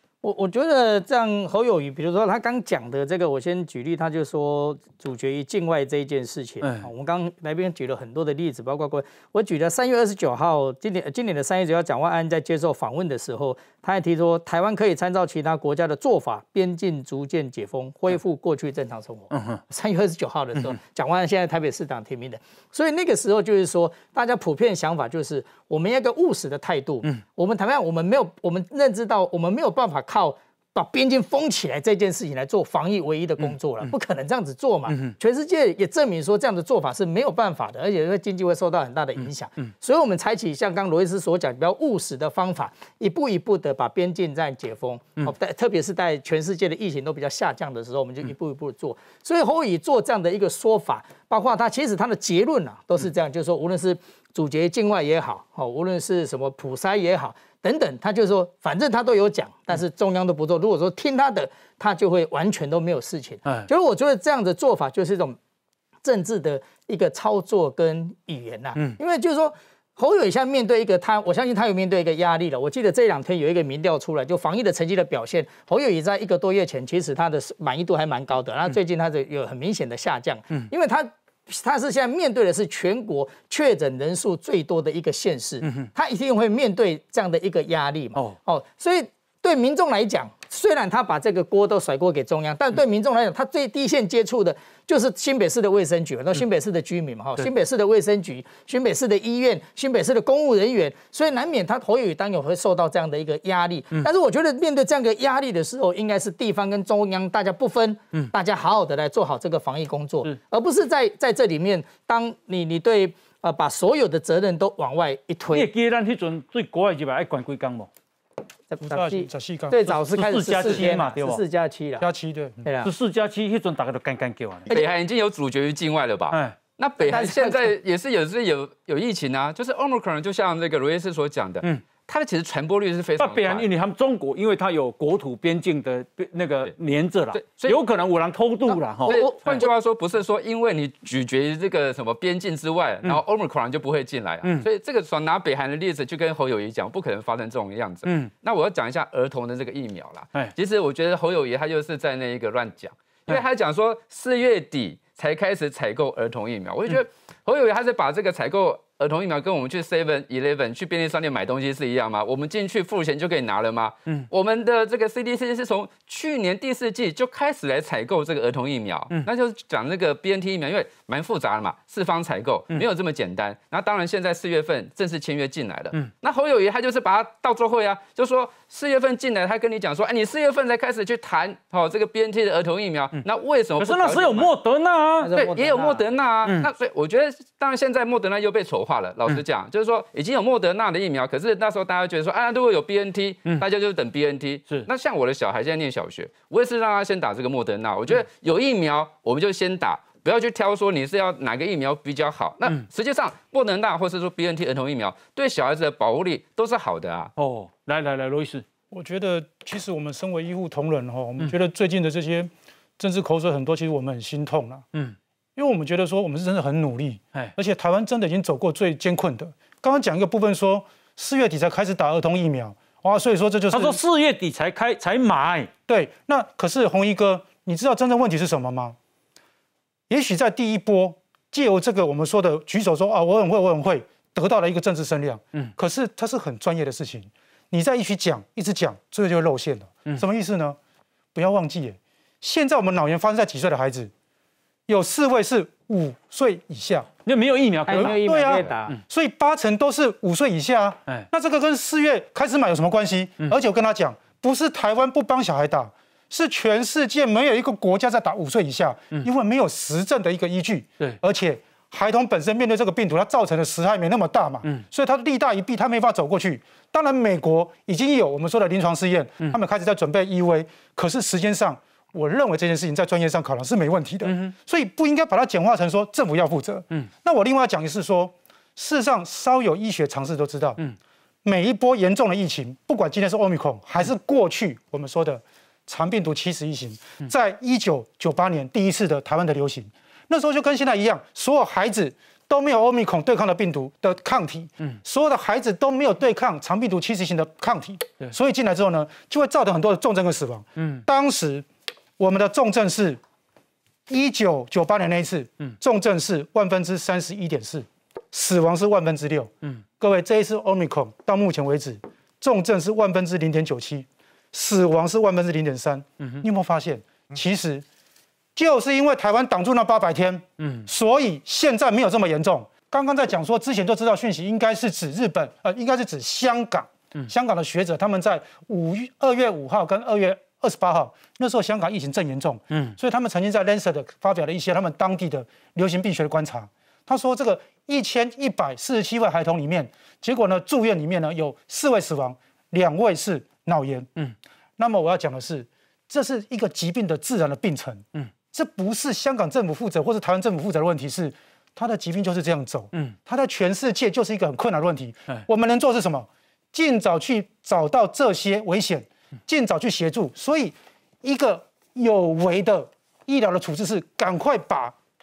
我我觉得这样侯友谊，比如说他刚讲的这个，我先举例，他就说主角于境外这一件事情。嗯我们刚来宾举了很多的例子，包括过我举了三月二十九号，今年今年的三月九号，蒋万安在接受访问的时候，他还提出台湾可以参照其他国家的做法，边境逐渐解封，恢复过去正常生活。三月二十九号的时候讲完，现在台北市长提名的，所以那个时候就是说，大家普遍想法就是我们要个务实的态度。嗯，我们台湾我们没有，我们认知到我们没有办法靠。把边境封起来这件事情来做防疫唯一的工作了，不可能这样子做嘛？全世界也证明说这样的做法是没有办法的，而且会经济会受到很大的影响。所以，我们采取像刚罗伊斯所讲比较务实的方法，一步一步的把边境站解封。哦，在特别是在全世界的疫情都比较下降的时候，我们就一步一步做。所以，侯宇做这样的一个说法，包括他其实他的结论啊，都是这样，就是说，无论是阻截境外也好，哦，无论是什么普筛也好。等等，他就说，反正他都有讲，但是中央都不做。如果说听他的，他就会完全都没有事情。嗯，就是我觉得这样的做法就是一种政治的一个操作跟语言呐。嗯，因为就是说侯友现在面对一个他，我相信他有面对一个压力了。我记得这两天有一个民调出来，就防疫的成绩的表现，侯友也在一个多月前其实他的满意度还蛮高的，然后最近他的有很明显的下降。嗯，因为他。他是现在面对的是全国确诊人数最多的一个县市，他一定会面对这样的一个压力嘛？哦，所以对民众来讲。虽然他把这个锅都甩锅给中央，但对民众来讲，他最低线接触的就是新北市的卫生局，那新北市的居民嘛，哈，新北市的卫生局、新北市的医院、新北市的公务人员，所以难免他侯友宜当然会受到这样的一个压力。但是我觉得面对这样的压力的时候，应该是地方跟中央大家不分，大家好好的来做好这个防疫工作，而不是在在这里面，当你你对呃把所有的责任都往外一推。你也记得咱迄阵最高的一百爱关几工无？十四十四最早是开始十四天嘛，十四加七了，加七对，对十四加七，那阵大家都干干叫啊。北韩已经有主角于境外了吧？哎，那北韩现在也是有是有有疫情啊，就是 Omicron，就像那个罗伊斯所讲的，嗯。它的其实传播率是非常。那北韩因为他们中国，因为它有国土边境的那个连着了，所以有可能有人偷渡了哈。换句话说，不是说因为你咀嚼这个什么边境之外，然后 Omicron 就不会进来啊。所以这个说拿北韩的例子，就跟侯友谊讲，不可能发生这种样子。嗯。那我要讲一下儿童的这个疫苗啦。哎。其实我觉得侯友谊他就是在那一个乱讲，因为他讲说四月底才开始采购儿童疫苗，我就觉得侯友谊他是把这个采购。儿童疫苗跟我们去 Seven Eleven 去便利商店买东西是一样吗？我们进去付钱就可以拿了吗？嗯，我们的这个 CDC 是从去年第四季就开始来采购这个儿童疫苗，嗯，那就是讲那个 BNT 疫苗，因为蛮复杂的嘛，四方采购没有这么简单。那当然现在四月份正式签约进来了，嗯，那侯友谊他就是把它到最后呀，就说四月份进来，他跟你讲说，哎，你四月份才开始去谈哦这个 BNT 的儿童疫苗，那为什么？可是那时候有莫德纳啊，对，也有莫德纳啊，那所以我觉得，当然现在莫德纳又被丑化。了，老实讲，就是说已经有莫德纳的疫苗，可是那时候大家觉得说，啊，如果有 B N T，大家就等 B N T。是，那像我的小孩现在念小学，我也是让他先打这个莫德纳。我觉得有疫苗，我们就先打，不要去挑说你是要哪个疫苗比较好。那实际上莫德纳或是说 B N T 儿童疫苗，对小孩子的保护力都是好的啊。哦，来来来，罗医师，我觉得其实我们身为医护同仁哈，我们觉得最近的这些政治口水很多，其实我们很心痛了。嗯。因为我们觉得说我们是真的很努力，哎，而且台湾真的已经走过最艰困的。刚刚讲一个部分说四月底才开始打儿童疫苗，哇，所以说这就是他说四月底才开才买，对。那可是红衣哥，你知道真正问题是什么吗？也许在第一波借由这个我们说的举手说啊，我很会，我很会，得到了一个政治声量，嗯，可是它是很专业的事情，你在一起讲，一直讲，最后就会露馅了。嗯，什么意思呢？不要忘记，现在我们脑炎发生在几岁的孩子？有四位是五岁以下，那没有疫苗可以打，所以八成都是五岁以下。哎，那这个跟四月开始买有什么关系？而且我跟他讲，不是台湾不帮小孩打，是全世界没有一个国家在打五岁以下，因为没有实证的一个依据。对，而且孩童本身面对这个病毒，它造成的实害没那么大嘛，嗯，所以它利大一弊，它没法走过去。当然，美国已经有我们说的临床试验，他们开始在准备 EV，可是时间上。我认为这件事情在专业上考量是没问题的，所以不应该把它简化成说政府要负责。嗯，那我另外讲的是说，事实上稍有医学常识都知道，嗯，每一波严重的疫情，不管今天是奥密克戎还是过去我们说的长病毒七十一型，在一九九八年第一次的台湾的流行，那时候就跟现在一样，所有孩子都没有奥密克戎对抗的病毒的抗体，嗯，所有的孩子都没有对抗长病毒七十型的抗体，所以进来之后呢，就会造成很多的重症跟死亡。嗯，当时。我们的重症是，一九九八年那一次，嗯，重症是万分之三十一点四，死亡是万分之六，嗯，各位这一次 omicron 到目前为止重症是万分之零点九七，死亡是万分之零点三。嗯你有没有发现，其实就是因为台湾挡住那八百天，嗯，所以现在没有这么严重。刚刚在讲说，之前就知道讯息应该是指日本，呃，应该是指香港。嗯，香港的学者他们在五月二月五号跟二月二十八号，那时候香港疫情正严重。嗯，所以他们曾经在 Lancet 发表了一些他们当地的流行病学的观察。他说，这个一千一百四十七位孩童里面，结果呢，住院里面呢有四位死亡，两位是脑炎。嗯，那么我要讲的是，这是一个疾病的自然的病程。嗯，这不是香港政府负责或者台湾政府负责的问题，是他的疾病就是这样走。嗯，他在全世界就是一个很困难的问题。我们能做是什么？尽早去找到这些危险，尽早去协助。所以，一个有为的医疗的处置是赶快把